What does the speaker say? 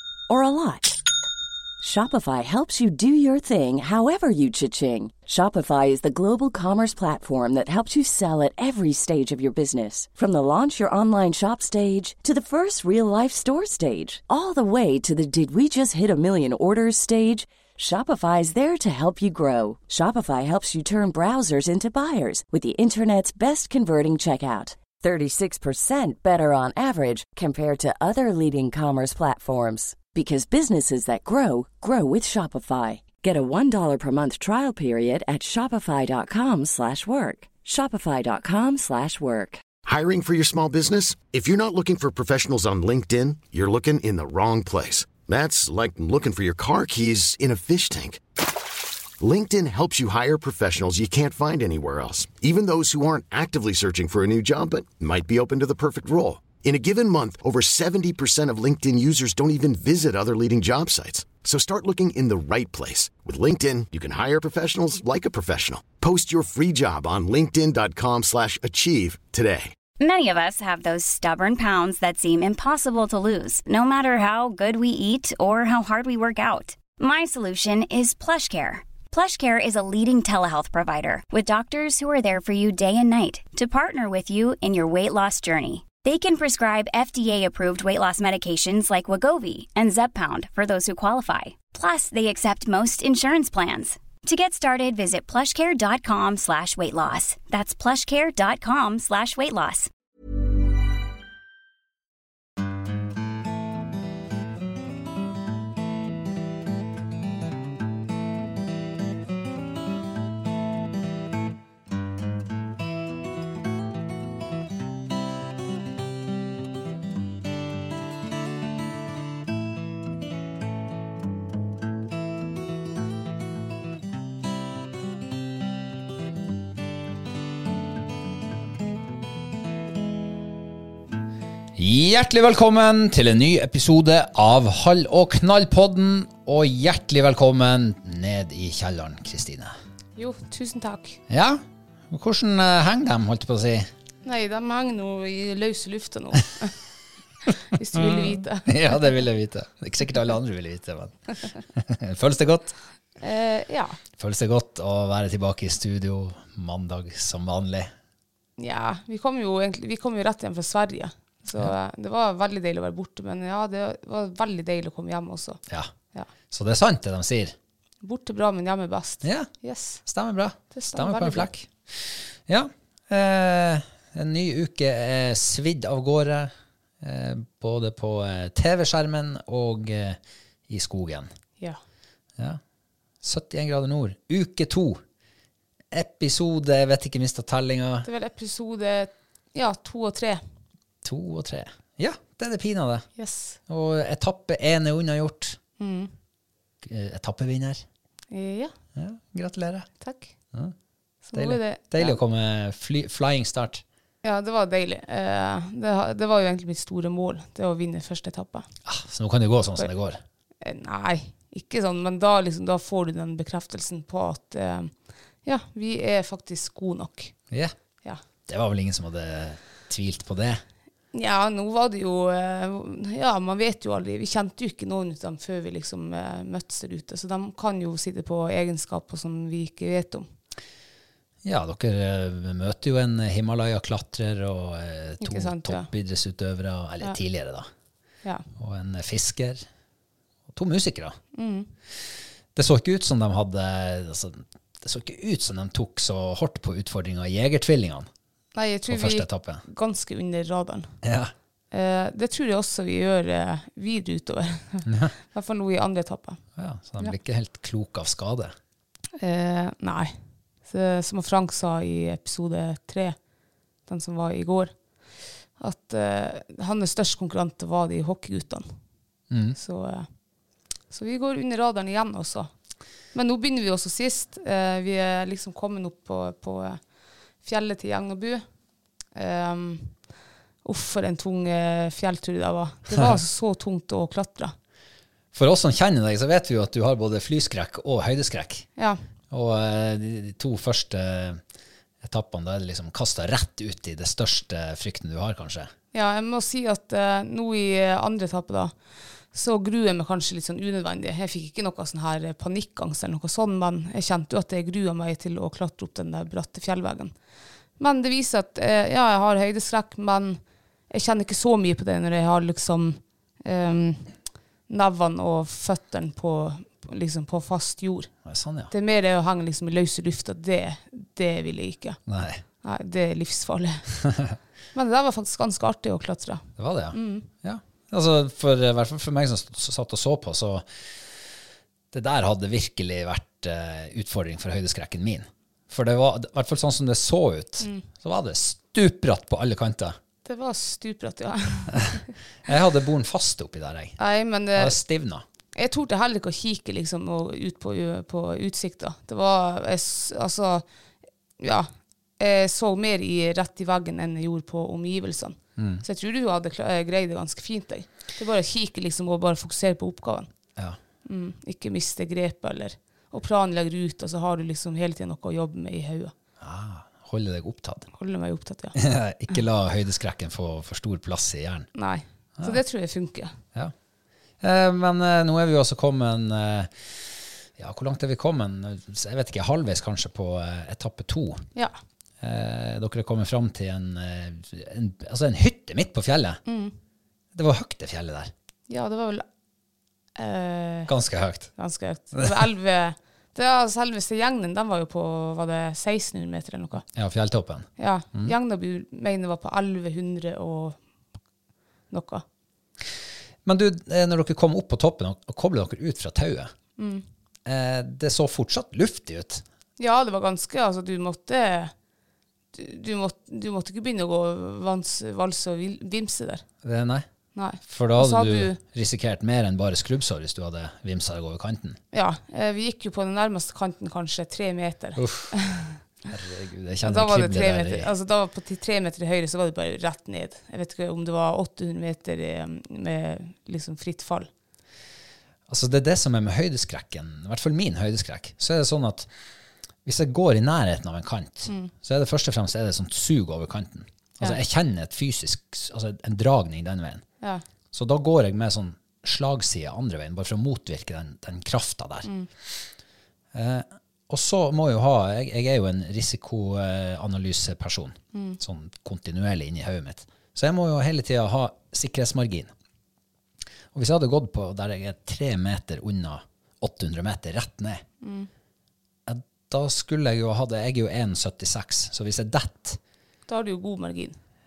or a lot? Shopify helps you do your thing however you cha-ching. Shopify is the global commerce platform that helps you sell at every stage of your business. From the launch your online shop stage to the first real life store stage, all the way to the did we just hit a million orders stage. Shopify is there to help you grow. Shopify helps you turn browsers into buyers with the internet's best converting checkout. 36% better on average compared to other leading commerce platforms because businesses that grow grow with Shopify. Get a $1 per month trial period at shopify.com/work. shopify.com/work. Hiring for your small business? If you're not looking for professionals on LinkedIn, you're looking in the wrong place. That's like looking for your car keys in a fish tank. LinkedIn helps you hire professionals you can't find anywhere else, even those who aren't actively searching for a new job but might be open to the perfect role. In a given month, over 70% of LinkedIn users don't even visit other leading job sites. So start looking in the right place. With LinkedIn, you can hire professionals like a professional. Post your free job on linkedin.com slash achieve today. Many of us have those stubborn pounds that seem impossible to lose, no matter how good we eat or how hard we work out. My solution is PlushCare. PlushCare is a leading telehealth provider with doctors who are there for you day and night to partner with you in your weight loss journey. They can prescribe FDA-approved weight loss medications like Wagovi and Zepbound for those who qualify. Plus, they accept most insurance plans. To get started, visit plushcare.com slash weight loss. That's plushcare.com slash weight loss. Hjertelig velkommen til en ny episode av Hall og knall-podden, og hjertelig velkommen ned i kjelleren, Kristine. Jo, tusen takk. Ja, hvordan eh, henger de, holdt jeg på å si? Nei, de henger nå i løse lufta nå. Hvis du ville vite. Ja, det vil jeg vite. Det er ikke sikkert alle andre vil vite, men Føles det godt? Eh, ja. Føles det godt å være tilbake i studio mandag som vanlig? ja. Vi kom jo egentlig vi kom jo rett hjem fra Sverige, så ja. det var veldig deilig å være borte. Men ja, det var veldig deilig å komme hjem også. Ja. Ja. Så det er sant det de sier? Borte bra, men hjemme best. Ja, Yes. stemmer bra. Det Stemmer stemmer på en flekk. Ja. Eh, en ny uke er svidd av gårde, eh, både på eh, TV-skjermen og eh, i skogen. Ja. Ja. 71 grader nord. Uke to. Episode, jeg vet ikke, mista tellinga. Det er vel episode ja, to og tre. To og tre. Ja, det er det pinadø. Yes. Og etappe én er unnagjort. Mm. Eh, Etappevinner. Ja, Ja, gratulerer. takk. Ja, Deilig, det, Deilig ja. å komme fly, flying start. Ja, det var deilig. Eh, det, det var jo egentlig mitt store mål, det å vinne første etappe. Ah, så nå kan det gå sånn som det går. Eh, Nei, ikke sånn, men da, liksom, da får du den bekreftelsen på at eh, ja, vi er faktisk gode nok. Yeah. Ja. Det var vel ingen som hadde tvilt på det. Ja, nå var det jo eh, Ja, man vet jo aldri. Vi kjente jo ikke noen av dem før vi liksom eh, møttes der ute, så de kan jo sitte på egenskaper som vi ikke vet om. Ja, dere eh, møter jo en Himalaya-klatrer og to sant, toppidrettsutøvere, eller Ja. tidligere, da. Ja. Og en fisker. Og to musikere. Mm. Det så ikke ut som de hadde altså, Det så ikke ut som de tok så hardt på utfordringa i Jegertvillingene Nei, jeg på tror vi gikk etappe. ganske under radaren. Ja. Eh, det tror jeg også vi gjør eh, videre utover. I hvert fall nå i andre etappe. ja, Så de blir ikke helt kloke av skade. Eh, nei. Så, som Frank sa i episode tre, den som var i går, at eh, hans største konkurrent var de hockeyguttene. Mm. Så, eh, så vi går under radaren igjen også. Men nå begynner vi også sist. Eh, vi er liksom kommet opp på, på eh, fjellet til Gjengnabu. Um, uff, for en tung eh, fjelltur det var. Det var altså så tungt å klatre. For oss som kjenner deg, så vet vi jo at du har både flyskrekk og høydeskrekk. Ja. Og eh, de, to første etappene, da er det liksom kasta rett ut i det største frykten du har, kanskje. Ja, jeg må si at uh, nå i andre etappe, da, så gruer jeg meg kanskje litt sånn unødvendig. Jeg fikk ikke noe sånn her panikkangst eller noe sånn, men jeg kjente jo at jeg grua meg til å klatre opp den der bratte fjellveggen. Men det viser at eh, ja, jeg har høydeskrekk, men jeg kjenner ikke så mye på det når jeg har liksom um, nevene og føttene på, liksom på fast jord. Ja, Sånn, ja. Det er mer det å henge liksom i løse lufta. Det, det vil jeg ikke. Nei, Nei, det er livsfarlig. Men det der var faktisk ganske artig å klatre. det var det, ja. ja. Altså, for, I hvert fall for meg som satt og så på, så Det der hadde virkelig vært uh, utfordring for høydeskrekken min. For det var, i hvert fall sånn som det så ut, så var det stupbratt på alle kanter. Det var stupbratt, ja. Jeg hadde boren fast oppi der, jeg. Nei, men det, jeg stivna. jeg torde heller ikke å kikke liksom, ut på, på utsikta. Det var jeg, Altså, ja. Jeg så mer i, rett i veggen enn jeg gjorde på omgivelsene. Så jeg tror du hadde eh, greid det ganske fint. Jeg. Det er bare å kikke liksom, og bare fokusere på oppgaven. Ja. Mm, ikke miste grepet, eller Og planlegge og så har du liksom hele tida noe å jobbe med i hodet. Ah, holde deg opptatt. Holde meg opptatt, ja. Ikke la høydeskrekken få for stor plass i hjernen. Nei. Så det tror jeg funker. Ja. Eh, men eh, nå er vi jo også kommet eh, Ja, hvor langt er vi kommet? Jeg vet ikke, halvveis kanskje på eh, etappe to. Ja. Eh, dere er kommet fram til en, eh, en, altså en hytte midt på fjellet. Det var høyt, det fjellet der. Ja, det var vel eh, Ganske høyt. ganske høyt. Det var 11 det Selveste gjengen den var jo på var det 1600 meter eller noe. Ja, fjelltoppen. Ja, Gjengnabu mener var på 1100 og noe. Men du, eh, når dere kom opp på toppen og, koblet dere ut fra tauet, eh, det så fortsatt luftig ut. Ja, det var ganske Altså, du måtte Du, du, måtte, du måtte ikke begynne å gå vans, valse og vimse der. Det, nei. Nei. For da hadde hadde du risikert mer enn bare skrubbsår hvis du hadde vimsa deg over kanten. Ja, eh, vi gikk jo på den nærmeste kanten kanskje tre meter. Uff. Herregud, jeg kjenner kribler der meter, altså da var på tre meter til høyre, så var det bare rett ned. Jeg vet ikke om det var 800 meter eh, med liksom fritt fall. Altså Det er det som er med høydeskrekken, i hvert fall min høydeskrekk. Så er det sånn at hvis jeg går i nærheten av en kant, så er det først og fremst er det sånt sug over kanten. Altså. Jeg kjenner et fysisk, altså en dragning den veien. Ja. Så da går jeg med sånn slagside andre veien, bare for å motvirke den, den krafta der. Eh, og så må jeg jo ha Jeg, jeg er jo en risikoanalyseperson, sånn kontinuerlig inni hodet mitt. Så jeg må jo hele tida ha sikkerhetsmargin. Og hvis jeg hadde gått på der jeg er tre meter unna 800 meter rett ned, ja, da skulle jeg jo ha det Jeg er jo 1,76, så hvis jeg detter Da har du jo god margin.